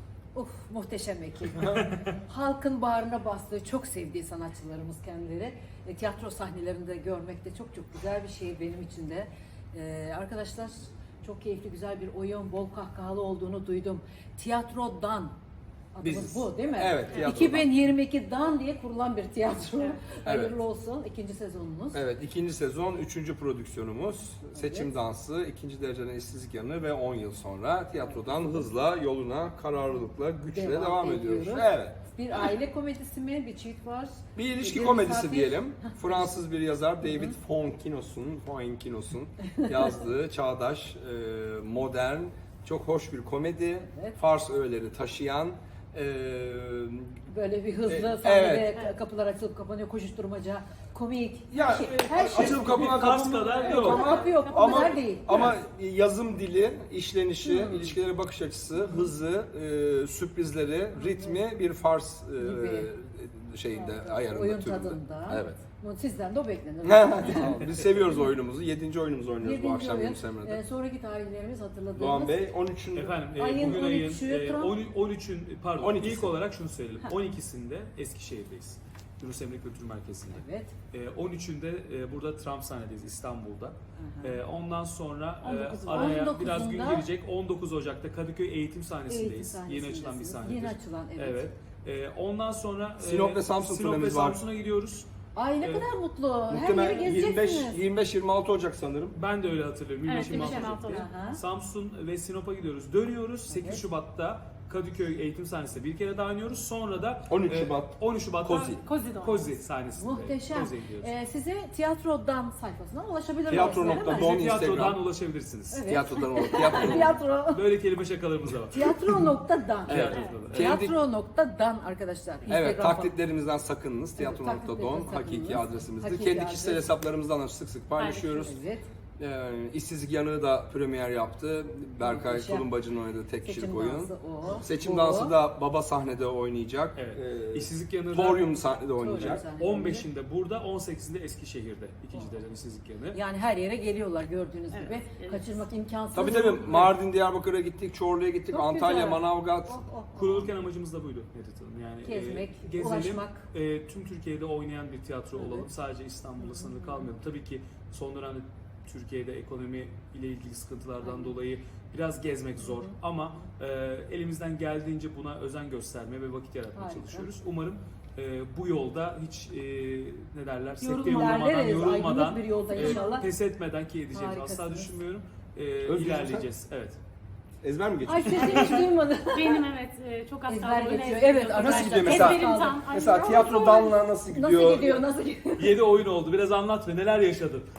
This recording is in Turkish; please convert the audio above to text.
Uf muhteşem ekip. Halkın bağrına bastığı çok sevdiği sanatçılarımız kendileri. E, tiyatro sahnelerinde görmek de çok çok güzel bir şey benim için de. E, arkadaşlar çok keyifli güzel bir oyun, bol kahkahalı olduğunu duydum. Tiyatrodan Biziz. bu değil mi? Evet, tiyatrodan. 2022 Dan diye kurulan bir tiyatro. Hayırlı olsun. ikinci sezonumuz. Evet, ikinci sezon, üçüncü prodüksiyonumuz. Seçim dansı, ikinci dereceden işsizlik yanı ve 10 yıl sonra tiyatrodan hızla, yoluna, kararlılıkla, güçle Devam devam, ediyoruz. ediyoruz. Evet. Bir aile komedisi mi? Bir çift var. Bir ilişki Bir komedisi misafir. diyelim. Fransız bir yazar David Fonkinos'un, Fonkinos'un yazdığı çağdaş, e, modern, çok hoş bir komedi. Evet. Fars öğeleri taşıyan, Böyle bir hızlı E, sahnede kapılar açılıp kapanıyor, koşuşturmaca, komik. Ya her şey. Her şey. açılıp kapına Fars kapı kadar yok. yok. Kapı yok, kapı Ama kadar değil. ama yazım dili, işlenişi, Hmm. ilişkilere bakış açısı, hızı, e, sürprizleri, ritmi bir Fars e, Gibi. Şeyinde, ayarında, Oyun türünde. tadında. Evet. Bu Sizden de o beklenir. Biz seviyoruz oyunumuzu. Yedinci oyunumuzu oynuyoruz bu Yedinci akşam oyun. Yunus Emre'de. Ee, sonraki tarihlerimiz hatırladığımız. Doğan Bey 13'ün Efendim e, Ayın bugün ayın 13'ü e, Trump- 10 13'ün pardon 12'si. ilk olarak şunu söyleyelim. 12'sinde Eskişehir'deyiz. Yunus Emre Kültür Merkezi'nde. Evet. E, 13'ünde e, burada Trump sahnedeyiz İstanbul'da. Aha. E, ondan sonra e, 19'unda. araya biraz gün 19'unda gelecek. 19 Ocak'ta Kadıköy Eğitim sahnesindeyiz. Eğitim sahnesindesiniz. Yeni açılan bir sahnedir. Yeni açılan evet. Evet. E, ondan sonra e, Sinop ve Samsun Sinop ve turnemiz var. Samsun'a gidiyoruz. Ay ne Evet. kadar mutlu. Her muhtemelen yeri 25 gezeceksiniz. 25 26 Ocak sanırım. Ben de öyle hatırlıyorum. Evet, 25 25 Ocak'ta. Ocak. Aha. Samsun ve Sinop'a gidiyoruz. Dönüyoruz. 8 Evet. Şubat'ta Kadıköy Eğitim Sahnesi'nde bir kere daha oynuyoruz. Sonra da 13 e, Şubat. 13 Şubat'ta Kozi. Kozi'de Kozi sahnesinde. Muhteşem. Kozi'ye gidiyoruz. Ee, size tiyatrodan sayfasından ulaşabilirler Tiyatro aslında, nokta değil mi? don. Bize tiyatrodan Instagram. ulaşabilirsiniz. Evet. Tiyatrodan olur. Tiyatro. Tiyatro. Böyle kelime şakalarımız da var. Tiyatro.dan. Evet. Kendi- Tiyatro.dan arkadaşlar. Evet, Instagram taklitlerimizden sakınınız. Tiyatro.don taklitlerimizden hakiki sakınınız. adresimizdir. Hakiki Kendi adres. kişisel hesaplarımızdan sık sık paylaşıyoruz. Evet. Ee, İşsizlik Yanığı da premier yaptı. Berkay Muhteşem. Kulumbacı'nın oynadığı tek kişilik Seçim oyun. dansı o. Seçim Bu. dansı da baba sahnede oynayacak. Evet. Ee, İşsizlik yanında Torium sahnede oynayacak. sahnede. 15'inde burada, 18'inde Eskişehir'de. ikinci derece işsizlik yanı. Yani her yere geliyorlar gördüğünüz Evet, gibi. evet. Kaçırmak imkansız. Tabii tabii Mardin, Diyarbakır'a gittik, Çorlu'ya gittik, Çok Antalya, güzel. Manavgat. Oh, oh, oh. Kurulurken amacımız da buydu Nedet Hanım. Yani Gezmek, e, gezelim, ulaşmak. e, tüm Türkiye'de oynayan bir tiyatro Evet. olalım. Sadece İstanbul'da sınırlı kalmayalım. Tabii ki son dönemde Türkiye'de ekonomi ile ilgili sıkıntılardan Aynen. dolayı biraz gezmek zor ama e, elimizden geldiğince buna özen göstermeye ve vakit yaratmaya Harika. çalışıyoruz. Umarım e, bu yolda hiç e, ne derler sekte Yorulmadan. yorulmadan, bir yolda e, inşallah. pes etmeden ki edeceğiz asla düşünmüyorum. E, Özgür, ilerleyeceğiz. Evet. Ezber mi Ay geçiyorsun? sesini hiç duymadım. Benim evet e, çok az Ezber geçiyor. Evet, ezber Nasıl geçiyor. gidiyor mesela? Ezberim tam. Ay, Mesela ya, tiyatrodanla nasıl gidiyor? Nasıl gidiyor, nasıl gidiyor? 7 oyun oldu. Biraz anlat ve neler yaşadın?